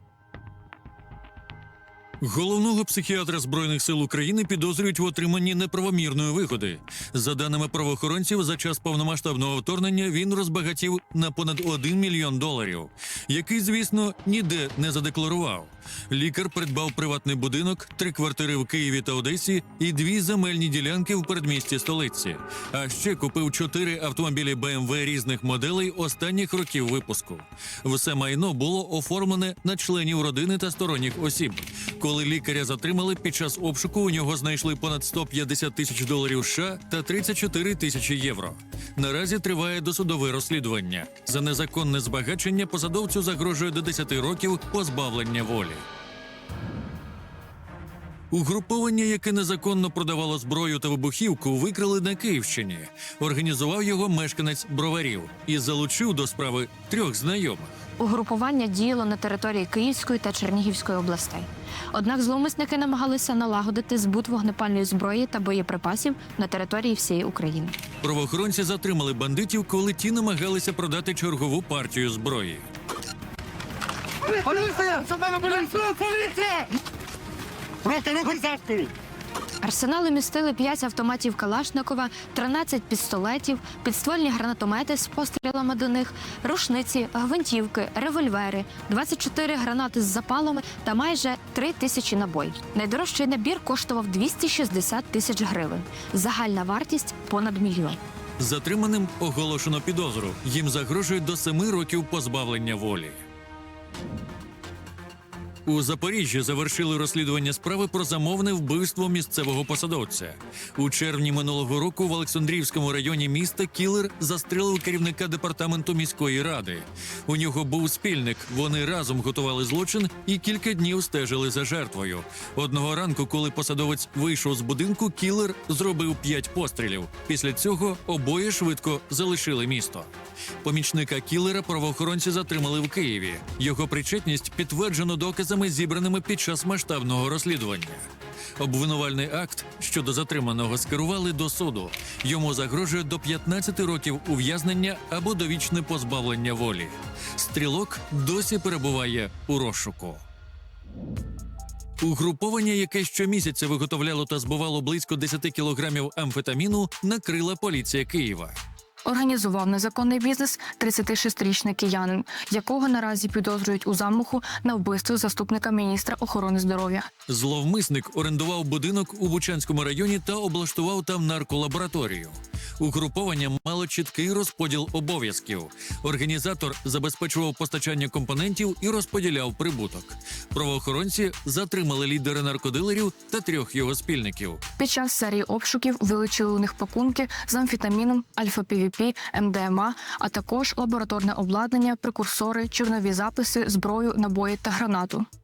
Головного психіатра збройних сил України підозрюють в отриманні неправомірної вигоди. За даними правоохоронців, за час повномасштабного вторгнення він розбагатів на понад 1 мільйон доларів, який, звісно, ніде не задекларував. Лікар придбав приватний будинок, три квартири в Києві та Одесі і дві земельні ділянки в передмісті столиці. А ще купив чотири автомобілі BMW різних моделей останніх років випуску. Все майно було оформлене на членів родини та сторонніх осіб. Коли лікаря затримали під час обшуку, у нього знайшли понад 150 тисяч доларів США та 34 тисячі євро. Наразі триває досудове розслідування. За незаконне збагачення посадовцю загрожує до 10 років позбавлення волі. Угруповання, яке незаконно продавало зброю та вибухівку, викрили на Київщині. Організував його мешканець броварів і залучив до справи трьох знайомих. Угрупування діяло на території Київської та Чернігівської областей. Однак зловмисники намагалися налагодити збут вогнепальної зброї та боєприпасів на території всієї України. Правоохоронці затримали бандитів, коли ті намагалися продати чергову партію зброї. Поліція! Поліція! Поліція! Руки, руки! Арсенали містили 5 автоматів Калашникова, 13 пістолетів, підствольні гранатомети з пострілами до них, рушниці, гвинтівки, револьвери, 24 гранати з запалами та майже 3 тисячі набоїв. Найдорожчий набір коштував 260 тисяч гривень. Загальна вартість понад мільйон. Затриманим оголошено підозру. Їм загрожує до семи років позбавлення волі. У Запоріжжі завершили розслідування справи про замовне вбивство місцевого посадовця. У червні минулого року в Олександрівському районі міста кілер застрелив керівника департаменту міської ради. У нього був спільник. Вони разом готували злочин і кілька днів стежили за жертвою. Одного ранку, коли посадовець вийшов з будинку, кілер зробив п'ять пострілів. Після цього обоє швидко залишили місто. Помічника кілера правоохоронці затримали в Києві. Його причетність підтверджено доказами, зібраними під час масштабного розслідування. Обвинувальний акт щодо затриманого скерували до суду. Йому загрожує до 15 років ув'язнення або довічне позбавлення волі. Стрілок досі перебуває у розшуку. Угруповання, яке щомісяця виготовляло та збувало близько 10 кілограмів амфетаміну, накрила поліція Києва. Організував незаконний бізнес 36-річний киянин, якого наразі підозрюють у замаху на вбивство заступника міністра охорони здоров'я. Зловмисник орендував будинок у Бучанському районі та облаштував там нарколабораторію. Угруповання мало чіткий розподіл обов'язків. Організатор забезпечував постачання компонентів і розподіляв прибуток. Правоохоронці затримали лідера наркодилерів та трьох його спільників. Під час серії обшуків вилучили у них пакунки з амфетаміном, альфа-півіпі, МДМА, а також лабораторне обладнання, прекурсори, чорнові записи, зброю, набої та гранату.